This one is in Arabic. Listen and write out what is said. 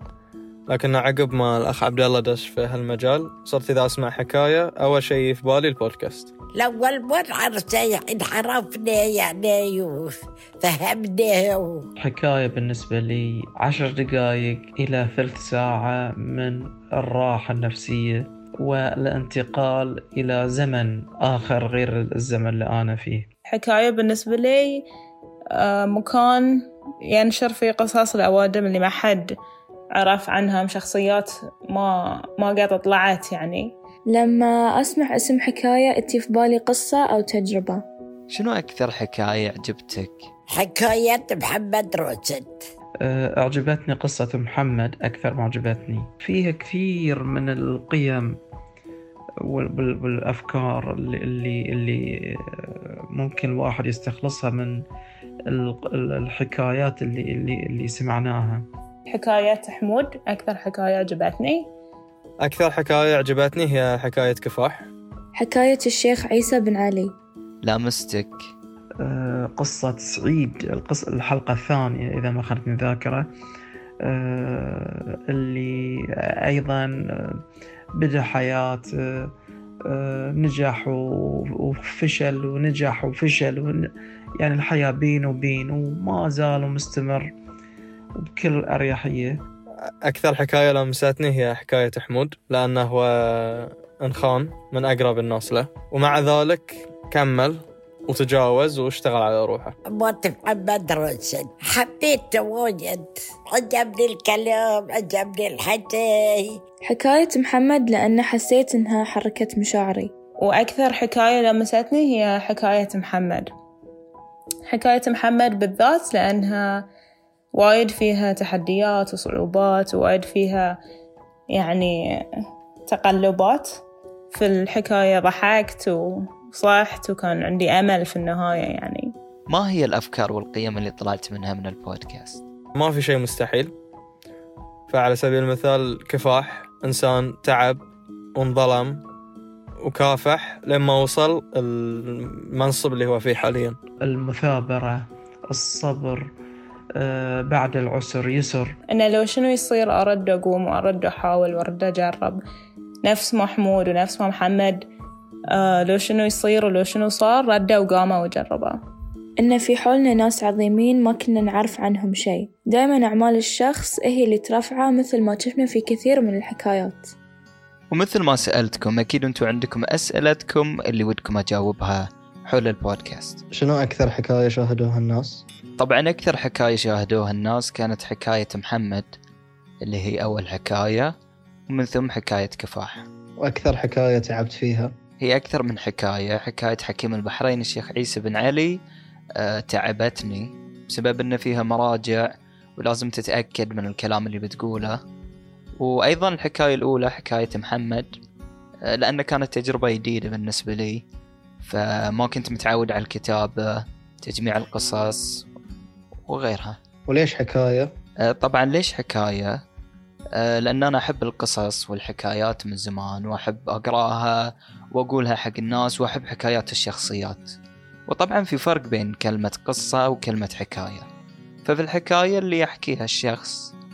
لكن عقب ما الأخ عبد الله دش في هالمجال صرت إذا أسمع حكاية أول شيء في بالي البودكاست. الأول مرة عرفتي عرفنا يعني وفهمنا حكاية بالنسبة لي عشر دقائق إلى ثلث ساعة من الراحة النفسية والانتقال إلى زمن آخر غير الزمن اللي أنا فيه. حكاية بالنسبة لي آه، مكان ينشر فيه قصص الأوادم اللي ما حد عرف عنها شخصيات ما ما قد طلعت يعني. لما أسمع اسم حكاية أتي في بالي قصة أو تجربة. شنو أكثر حكاية عجبتك؟ حكاية محمد روشد أه، أعجبتني قصة محمد أكثر ما عجبتني. فيها كثير من القيم وال- والأفكار اللي, اللي, اللي ممكن الواحد يستخلصها من ال- ال- الحكايات اللي, اللي, اللي سمعناها. حكاية حمود. أكثر حكاية عجبتني. أكثر حكاية عجبتني هي حكاية كفاح. حكاية الشيخ عيسى بن علي. لامستك أه، قصة سعيد القص الحلقة الثانية إذا ما خانتني الذاكرة أه، اللي أيضا بدأ حياة أه، نجح وفشل ونجح وفشل ون- يعني الحياة بين وبين وما زال مستمر. بكل أريحية. أكثر حكاية لمستني هي حكاية حمود لأنه هو انخان من أقرب الناس له ومع ذلك كمل وتجاوز واشتغل على روحه. موت محمد روشد حبيته واجد عجبني الكلام عجبني الحكي. حكاية محمد لأن حسيت إنها حركت مشاعري. وأكثر حكاية لمستني هي حكاية محمد. حكاية محمد بالذات لأنها وايد فيها تحديات وصعوبات ووايد فيها يعني تقلبات. في الحكاية ضحكت وصحت وكان عندي أمل في النهاية يعني. ما هي الأفكار والقيم اللي طلعت منها من البودكاست؟ ما في شيء مستحيل. فعلى سبيل المثال كفاح إنسان تعب وانظلم وكافح لما وصل المنصب اللي هو فيه حاليا. المثابرة الصبر بعد العسر يسر. إنه لو شنو يصير أرد أقوم وأرد أحاول وأرد أجرب. نفس محمود ونفس محمد آه لو شنو يصير ولو شنو صار ردوا وقاموا وجربوا. إن في حولنا ناس عظيمين ما كنا نعرف عنهم شيء. دائما أعمال الشخص هي اللي ترفعه مثل ما شفنا في كثير من الحكايات. ومثل ما سألتكم أكيد أنتم عندكم أسئلتكم اللي ودكم أجاوبها. حول البودكاست. شنو أكثر حكاية شاهدوها الناس؟ طبعا أكثر حكاية شاهدوها الناس كانت حكاية محمد اللي هي أول حكاية ومن ثم حكاية كفاح وأكثر حكاية تعبت فيها؟ هي أكثر من حكاية. حكاية حكيم البحرين الشيخ عيسى بن علي أه تعبتني بسبب أن فيها مراجع ولازم تتأكد من الكلام اللي بتقوله. وأيضا الحكاية الأولى حكاية محمد أه لأن كانت تجربة جديدة بالنسبة لي. فما كنت متعود على الكتابة تجميع القصص وغيرها. وليش حكاية؟ أه طبعا ليش حكاية؟ أه لأن أنا أحب القصص والحكايات من زمان وأحب أقرأها وأقولها حق الناس وأحب حكايات الشخصيات. وطبعا في فرق بين كلمة قصة وكلمة حكاية. ففي الحكاية اللي يحكيها الشخص